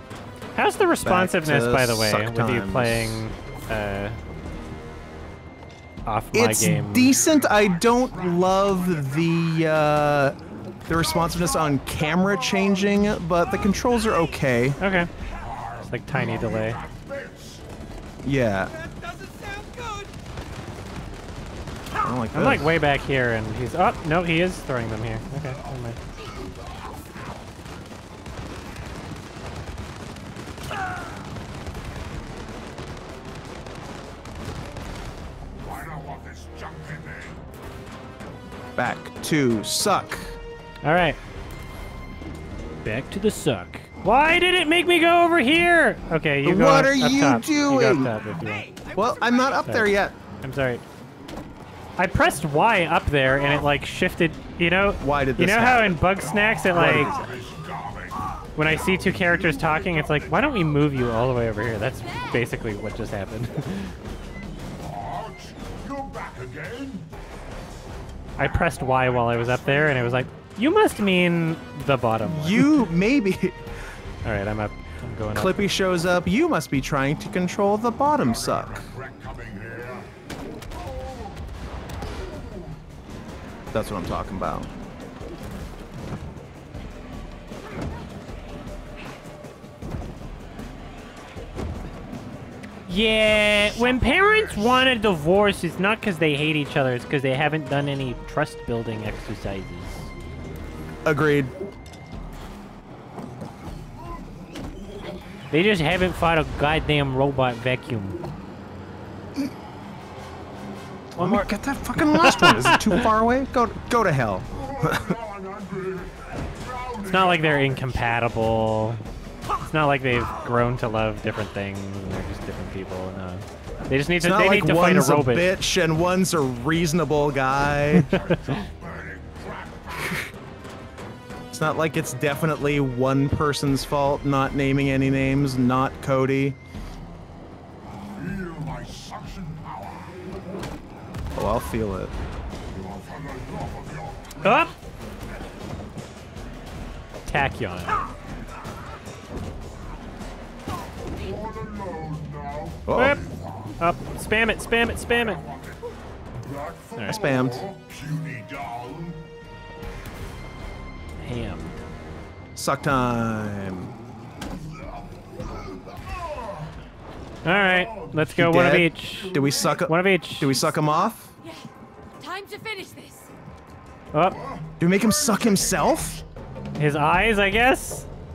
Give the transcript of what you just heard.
How's the responsiveness, by the way, suck with you playing uh, off my It's game? decent. I don't love the uh, the responsiveness on camera changing, but the controls are okay. Okay. It's like tiny delay. Yeah. That doesn't sound good. I don't like I'm like way back here, and he's. Oh no, he is throwing them here. Okay, Back to suck. All right. Back to the suck. Why did it make me go over here? Okay, you go What up, are up you top. You doing? up top if you. Well, I'm not up there yet. I'm sorry. I pressed Y up there and it like shifted. You know. Why did this You this know how in Bugsnax it like when I see two characters talking, it's like why don't we move you all the way over here? That's basically what just happened. Ouch. You're back again. I pressed Y while I was up there and it was like You must mean the bottom one. You maybe. All right, I'm up. I'm going up. Clippy shows up. You must be trying to control the bottom suck. That's what I'm talking about. Yeah, when parents want a divorce, it's not because they hate each other. It's because they haven't done any trust building exercises. Agreed. They just haven't fought a goddamn robot vacuum. One more. Get that fucking last one. Is it too far away? Go go to hell. It's not like they're incompatible. It's not like they've grown to love different things and they're just different people. No. They just need It's to. not They like need to fight a one's a, bitch and one's a reasonable guy. it's not like it's definitely one person's fault not naming any names, not Cody. Feel my suction power. Oh, I'll feel it. Up. Tachyon. Now. Oh, Up. Up. Spam it. Spam it. Spam it. Back for Alright. spammed. Cutie doll. Ham. Suck time. All right. Let's go. He One of each. Do we suck? One of each. Do we suck him off? Yeah. Time to finish this. Up. Do we make him suck himself? His eyes, I guess.